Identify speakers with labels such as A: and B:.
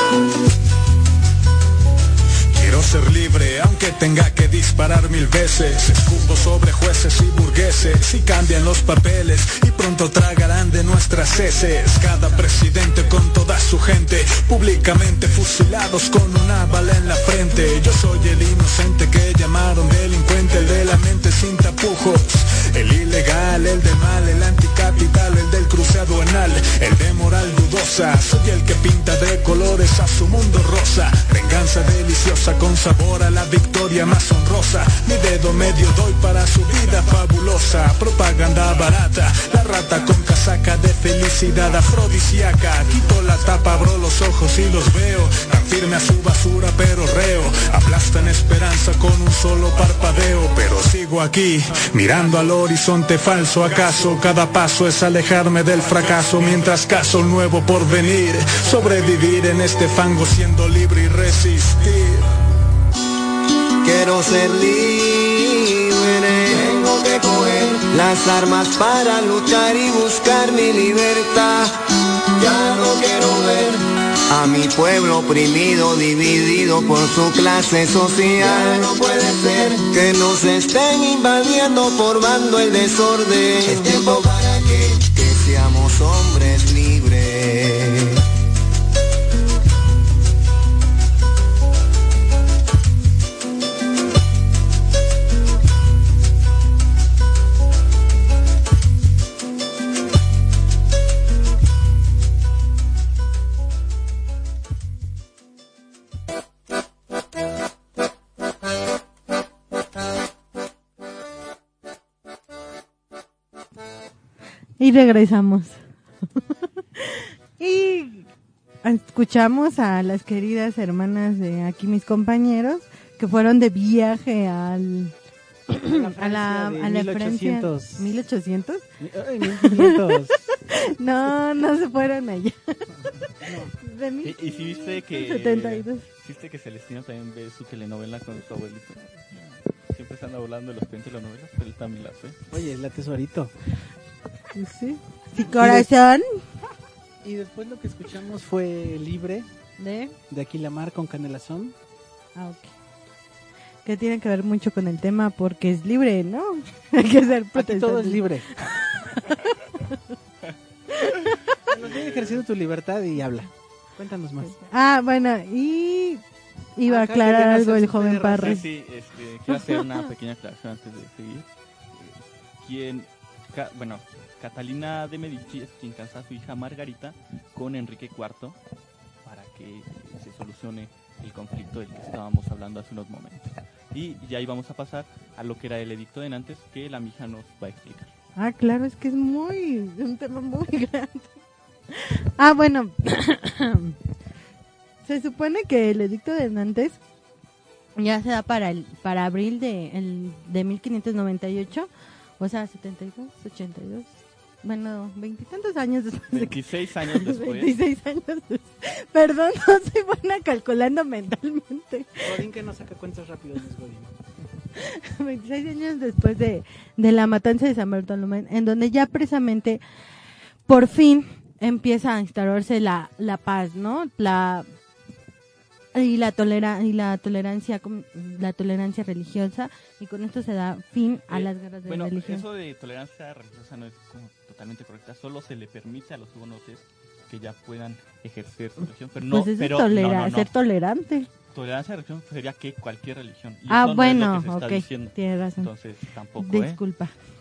A: Quiero ser libre, aunque tenga que disparar mil veces. Escupo sobre jueces y burgueses y cambian los papeles pronto tragarán de nuestras heces. Cada presidente con toda su gente, públicamente fusilados con una bala en la frente. Yo soy el inocente que llamaron delincuente, el de la mente sin tapujos. El ilegal, el del mal, el anticapital, el del cruce aduanal, el de moral dudosa. Soy el que pinta de colores a su mundo rosa. Venganza deliciosa con sabor a la victoria más honrosa. Mi dedo medio doy para su vida fabulosa. Propaganda barata, la con casaca de felicidad afrodisíaca. Quito la tapa, abro los ojos y los veo. Tan firme a su basura, pero reo. Aplastan esperanza con un solo parpadeo. Pero sigo aquí, mirando al horizonte falso. ¿Acaso cada paso es alejarme del fracaso? Mientras caso un nuevo porvenir. Sobrevivir en este fango siendo libre y resistir.
B: Quiero ser libre, las armas para luchar y buscar mi libertad. Ya no quiero ver a mi pueblo oprimido, dividido por su clase social. no puede ser que nos estén invadiendo, formando el desorden. Es tiempo para que, que seamos hombres libres.
C: Y regresamos. y escuchamos a las queridas hermanas de aquí mis compañeros que fueron de viaje al a la,
D: de
C: a la Francia
D: 1800.
C: 1800
D: Ay, 1500.
C: no no se fueron allá de
E: Y, y si viste que
C: 72.
E: viste que Celestino también ve su telenovela con su abuelito. Siempre están hablando de los telenovelas, pero él también las ve.
D: Oye, la tesorito.
C: Sí sí corazón
D: Y después lo que escuchamos fue Libre
C: de
D: de Aquilamar con Canelazón.
C: ah ok que tiene que ver mucho con el tema porque es libre no hay que ser
D: Aquí todo es
C: protestante.
D: libre. Bueno, sigue ejerciendo tu libertad y habla. Cuéntanos más.
C: ah bueno y iba a
D: Ajá,
C: aclarar algo el joven. Parry
E: Sí, sí, este, quiero hacer una pequeña aclaración antes de seguir. Eh, Quien, bueno, Catalina de Medici es quien casa a su hija Margarita con Enrique IV para que se solucione el conflicto del que estábamos hablando hace unos momentos. Y ya íbamos a pasar a lo que era el edicto de Nantes que la mija nos va a explicar.
C: Ah, claro, es que es muy, un tema muy grande. Ah, bueno, se supone que el edicto de Nantes ya se da para el, para abril de, el, de 1598, o sea, 72, 82, bueno, veintitantos años después. de que-
E: 26 años después.
C: 26 años después. Perdón, no soy buena calculando mentalmente.
D: Godín que no saca cuentas rápidos, es Godín.
C: 26 años después de, de la matanza de San Bartolomé, en donde ya precisamente por fin empieza a instaurarse la, la paz, ¿no? La y la tolera y la tolerancia la tolerancia religiosa y con esto se da fin a
E: Eh,
C: las guerras de
E: bueno,
C: religión.
E: eso de tolerancia religiosa no es como totalmente correcta, solo se le permite a los hugonotes que ya puedan ejercer su religión, pero no,
C: pues eso
E: pero
C: es tolera-
E: no, no, no.
C: ser tolerante.
E: Tolerancia de religión sería que cualquier religión. y
C: Ah,
E: es
C: bueno,
E: que se está
C: ok,
E: diciendo.
C: tienes razón.
E: Entonces, tampoco, ¿eh?
C: Disculpa.